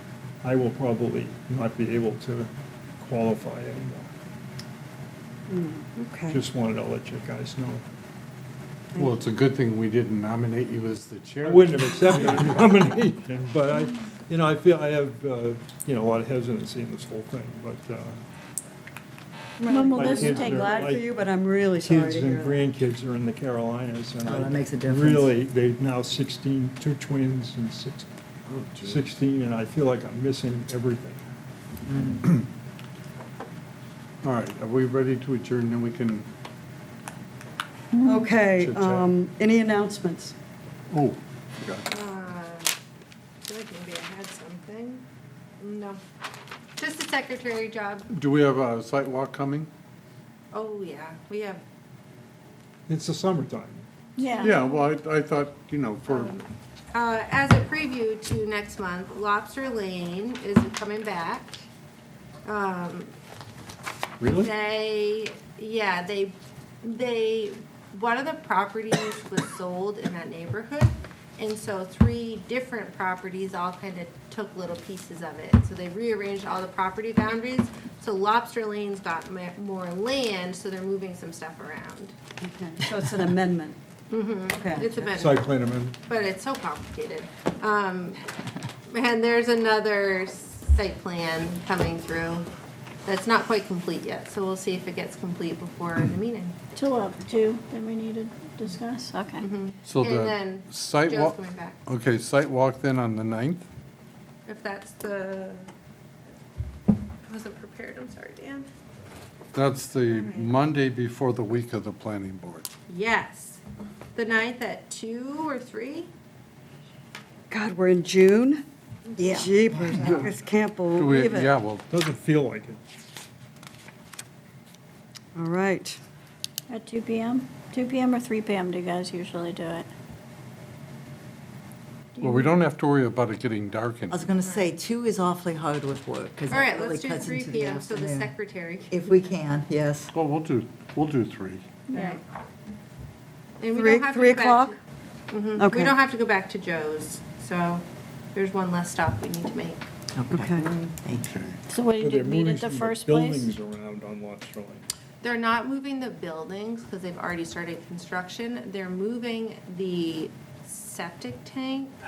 I will probably not be able to qualify anymore. Hmm, Okay. Just wanted to let you guys know. Well, it's a good thing we didn't nominate you as the chair. I wouldn't have accepted the nomination, but I, you know, I feel, I have, uh, you know, a lot of hesitancy in this whole thing, but uh, Mom, well, My this kids take are glad for like- you, but I'm really sorry kids to and hear grandkids are in the Carolinas. and Oh, I that makes a difference. Really, they've now 16, two twins and six- 16, and I feel like I'm missing everything. All right, are we ready to adjourn? Then we can, that. Okay, Chit chat. um, any announcements? oh, forgot. Uh, I feel like maybe I had something. No. Just a secretary job. Do we have a site walk coming? Oh, yeah, we have, It's the summertime. Yeah, well, I, I thought, you know, for, uh, as a preview to next month, Lobster Lane is coming back. Um, Really? They, yeah, they, they, one of the properties was sold in that neighborhood. And so three different properties all kind of took little pieces of it. So they rearranged all the property boundaries. So Lobster Lane's got ma- more land, so they're moving some stuff around. Okay, So it's an amendment? Mm-hmm. It's a Okay. bit, Site plan amendment. but it's so complicated. Um, and there's another site plan coming through that's not quite complete yet. So we'll see if it gets complete before the meeting. Two of two that we need to discuss, okay. Mm-hmm. so And the then site Joe's walk. coming back. Okay, site walk then on the ninth? If that's the, I wasn't prepared, I'm sorry, Dan. That's the Monday before the week of the planning board. Yes, the ninth at two or three? God, we're in June? Yeah. Jeepers, I just can't Do we, believe it. yeah, well, Doesn't feel like it. All right. At two PM? Two PM or three PM do you guys usually do it? well, we don't have to worry about it getting dark I was and, going to say, two is awfully hard with work, because All right, it really let's do cuts three into the PM, so the afternoon. secretary. can- If we can, yes. well, we'll do, we'll do three. Right. And we Three- don't have to three go back. o'clock? to- Mhm. Okay. We don't have to go back to Joe's, so there's one less stop we need to make. Okay. Thank you. So what do you But they're do, meet moving at the some of first place? Buildings around on Lobster Lane. They're not moving the buildings because they've already started construction. They're moving the septic tank,